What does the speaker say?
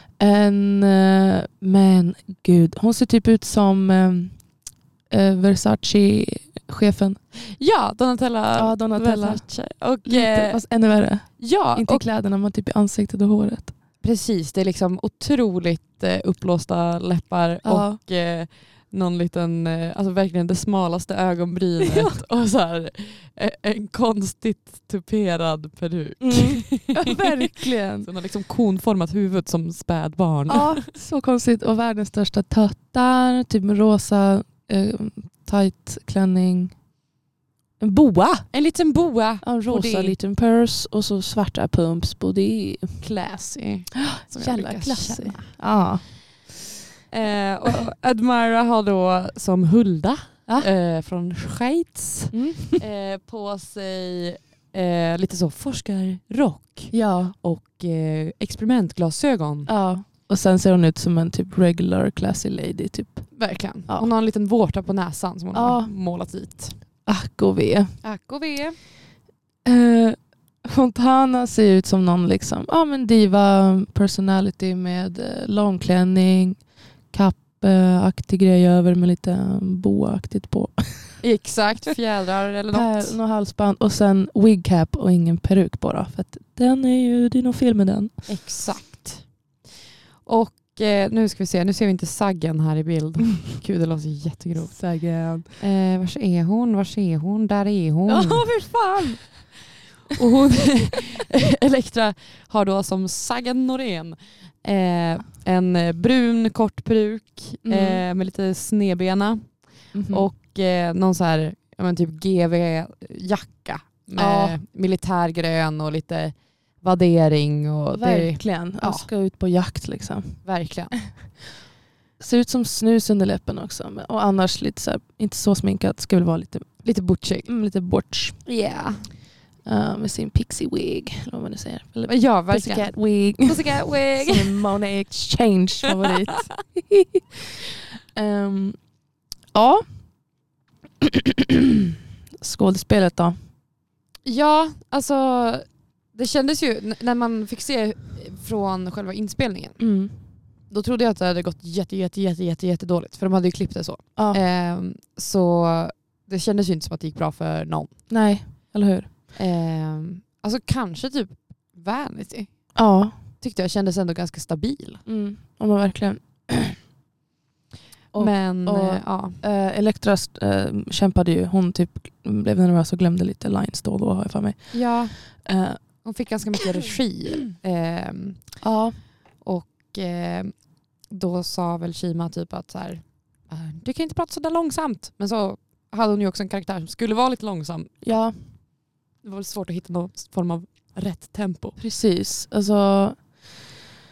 en... eh, Men gud, hon ser typ ut som eh, eh, Versace-chefen. Ja, Donatella. Ja, Donatella. Versace. Och, Lite, eh, fast ännu värre. ja, Inte i och kläderna, men typ i ansiktet och håret. precis. Det är liksom otroligt eh, uppblåsta läppar Ja. och eh, någon liten, eh, alltså verkligen det smalaste ögonbrynet och så här, eh, en konstigt tuperad peruk. Mm. verkligen. Hon har liksom konformat huvud som spädbarn. Ja, så konstigt. Och världens största tuttar, typ med rosa eh, tight klänning. En boa! En liten boa. En rosa Body. liten purse och så svarta pumps. Body. Classy. Som jag Jävla brukar classy. känna. Ja. Eh, och Admira har då som Hulda Ja. eh, från Schweiz Mm. eh, på sig eh, lite så forskarrock ja. och eh, experimentglasögon. ja. Och sen ser hon ut som en typ regular classy lady. Typ. Verkligen. Ja. Hon har en liten vårta på näsan som hon Ja. har målat dit. Ack och ve. Ack och ve. Eh, Fontana ser ut som någon liksom, ja, men diva personality med eh, långklänning, kappaktig grej över med lite eh, boaaktigt på. Exakt, fjädrar eller något. Pärlor och halsband och sen wig cap och ingen peruk bara. För att den är ju, det är nog fel med den. Exakt. Och eh, nu ska vi se, nu ser vi inte saggen här i bild. Gud det låter jättegrovt. Sägen. Eh, vars är hon? Vars är hon? Där är hon. Ja, fy fan! Och hon, Elektra har då som Sagan Norén eh, en eh, brun kort peruk Mm. Mhm. eh, med lite snedbena Och och eh, någon så här ja, men typ GV-jacka med militärgrön och lite vaddering. Och det är, verkligen, ja. jag ska ut på jakt liksom. verkligen. Ser ut som snus under läppen också. men- Och annars lite så här, inte så sminkat, ska väl vara lite, Lite butchig. mm, lite borts. Yeah. Eh, med sin pixie wig, eller vad man nu säger. Eller Ja, verkligen. pussycat wig. Pussycat wig. Som en Mona Exchange favorit. Ehm, ja. Skådespelet då? Ja, alltså det kändes ju n- när man fick se från själva inspelningen. Mm. Då trodde jag att det hade gått jätte, jätte, jätte, jätte, jätte dåligt för de hade ju klippt det så. Ja. Ehm, så det kändes ju inte som att det gick bra för någon. Nej, eller hur? Ehm, alltså kanske typ Vanity Ja, tyckte jag kändes ändå ganska stabil. mm. om man verkligen. Och- Men och- eh, ja. Eh, Elektra eh, kämpade ju. Hon typ blev nervös och glömde lite lines då och då har jag för mig. ja, Eh, hon fick ganska mycket regi. Ehm, ja. och eh, då sa väl Shima typ att så här, "Eh, du kan inte prata så där långsamt. Men så hade hon ju också en karaktär som skulle vara lite långsam. ja, Det var väl svårt att hitta någon form av rätt tempo. precis. Alltså,